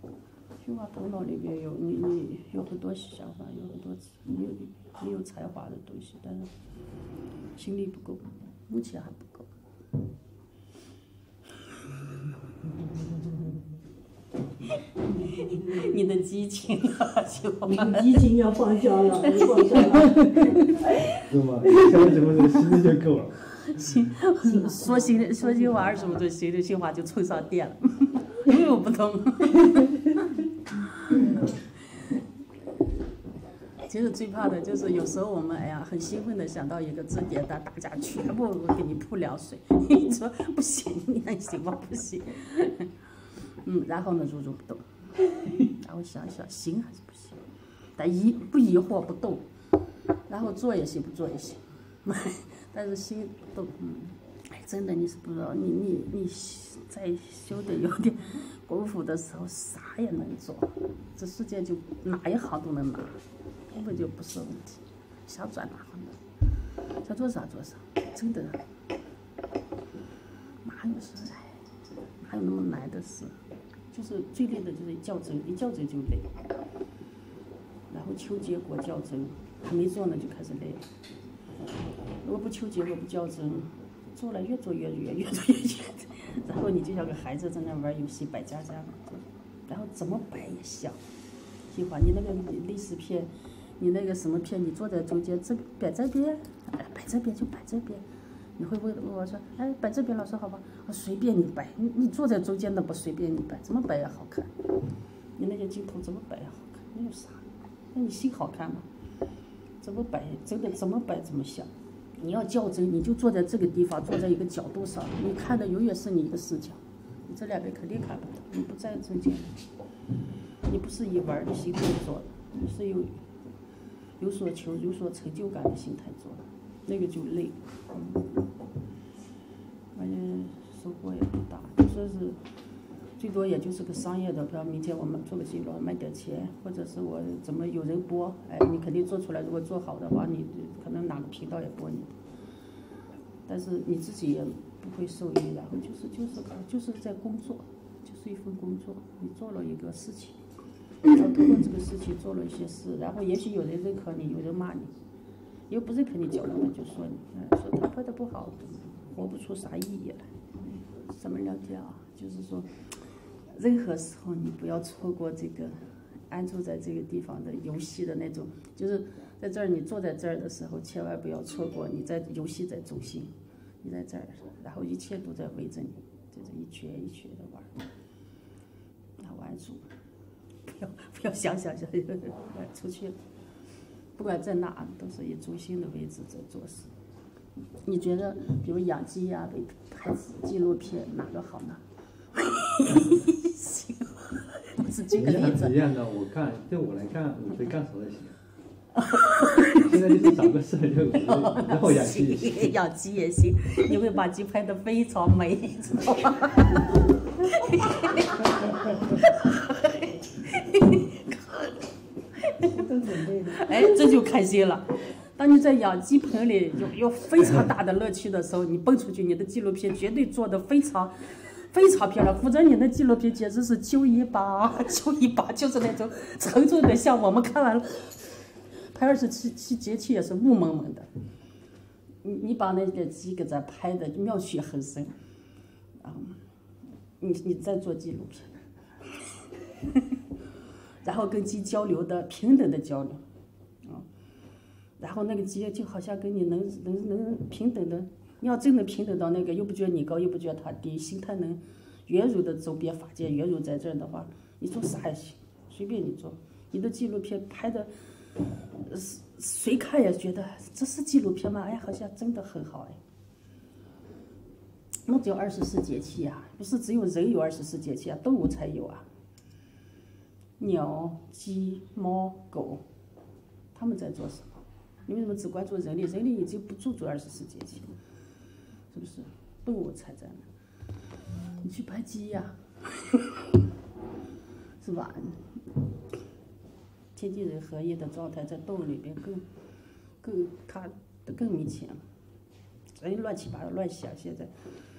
就话头脑里边有你你有很多想法，有很多你有有你有才华的东西，但是心力不够，目前还不够。你的激情啊，你的激情要放下了，放下了。是吗？想什么的心里就够了。心说心说心话什么的，心里心话就充上电了，因为我不懂。其实最怕的就是有时候我们哎呀很兴奋的想到一个字典，但大家全部给你泼凉水，你说不行，你能行吗？不行。嗯，然后呢，如如不动，然后想想行还是不行，但疑不疑惑不动，然后做也行，不做也行，但是心动，嗯，哎，真的你是不知道，你你你在修的有点功夫的时候，啥也能做，这世界就哪一行都能拿。根本就不是问题，想转哪行的，想做啥做啥，真的，哪有说哎，哪有那么难的事？就是最累的就是较真，一较真就累，然后求结果较真，还没做呢就开始累了。如果不求结果不较真，做了越做越远越做越远，然后你就像个孩子在那玩游戏摆家家，然后怎么摆也像。计划你那个历史片。你那个什么片？你坐在中间，这摆这边，哎，摆这边就摆这边。你会问问我说，哎，摆这边老师好吧？我随便你摆，你你坐在中间的不随便你摆，怎么摆也好看。你那些镜头怎么摆也好看，那有啥？那你心好看吗？怎么摆真的怎么摆怎么像。你要较真，你就坐在这个地方，坐在一个角度上，你看的永远是你一个视角，你这两边肯定看不到。你不在中间，你不是以玩的心态做的，你是有。有所求、有所成就感的心态做，那个就累，嗯，而且收获也不大。就说是最多也就是个商业的，比方明天我们做个记录卖点钱，或者是我怎么有人播，哎，你肯定做出来。如果做好的话，你可能哪个频道也播你。但是你自己也不会受益，然后就是就是就是在工作，就是一份工作，你做了一个事情。然后通过这个事情做了一些事，然后也许有人认可你，有人骂你，又不认可你，叫了他就说你，说他拍的不好，活不出啥意义来。怎么了解啊？就是说，任何时候你不要错过这个安住在这个地方的游戏的那种，就是在这儿你坐在这儿的时候，千万不要错过你在游戏在中心，你在这儿，然后一切都在围着你，就是一圈一圈的玩，然后安住。不要不要想想想，出去了，不管在哪，都是以中心的位置在做事。你觉得，比如养鸡呀，被拍纪录片，哪个好呢？行，我只举个例子。一样的，我看，对我来看，我会干什么行？现在就是找个事儿就，然后养鸡。养鸡也行，你会把鸡拍的非常美，知道吗？都准备的。哎，这就开心了。当你在养鸡棚里有有非常大的乐趣的时候，你蹦出去，你的纪录片绝对做的非常非常漂亮。否则你的纪录片简直是揪一把 揪一把，就是那种沉重的，像我们看完了拍二十七七节气也是雾蒙蒙的。你你把那个鸡给咱拍的妙趣横生，啊，你你再做纪录片，然后跟鸡交流的平等的交流。然后那个鸡就好像跟你能能能平等的，你要真的平等到那个，又不觉得你高，又不觉得他低，心态能圆融的走遍法界，圆融在这儿的话，你做啥也行，随便你做。你的纪录片拍的，谁谁看也觉得这是纪录片吗？哎，好像真的很好哎。那只有二十四节气呀，不是只有人有二十四节气啊，动物才有啊。鸟、鸡、猫、狗，他们在做什么？你为什么只关注人类？人类已经不注重二十四节气了，是不是？动物才在呢。你去拍鸡呀，是吧？天地人合一的状态，在动物里边更更它更明显了。人乱七八糟乱想，现在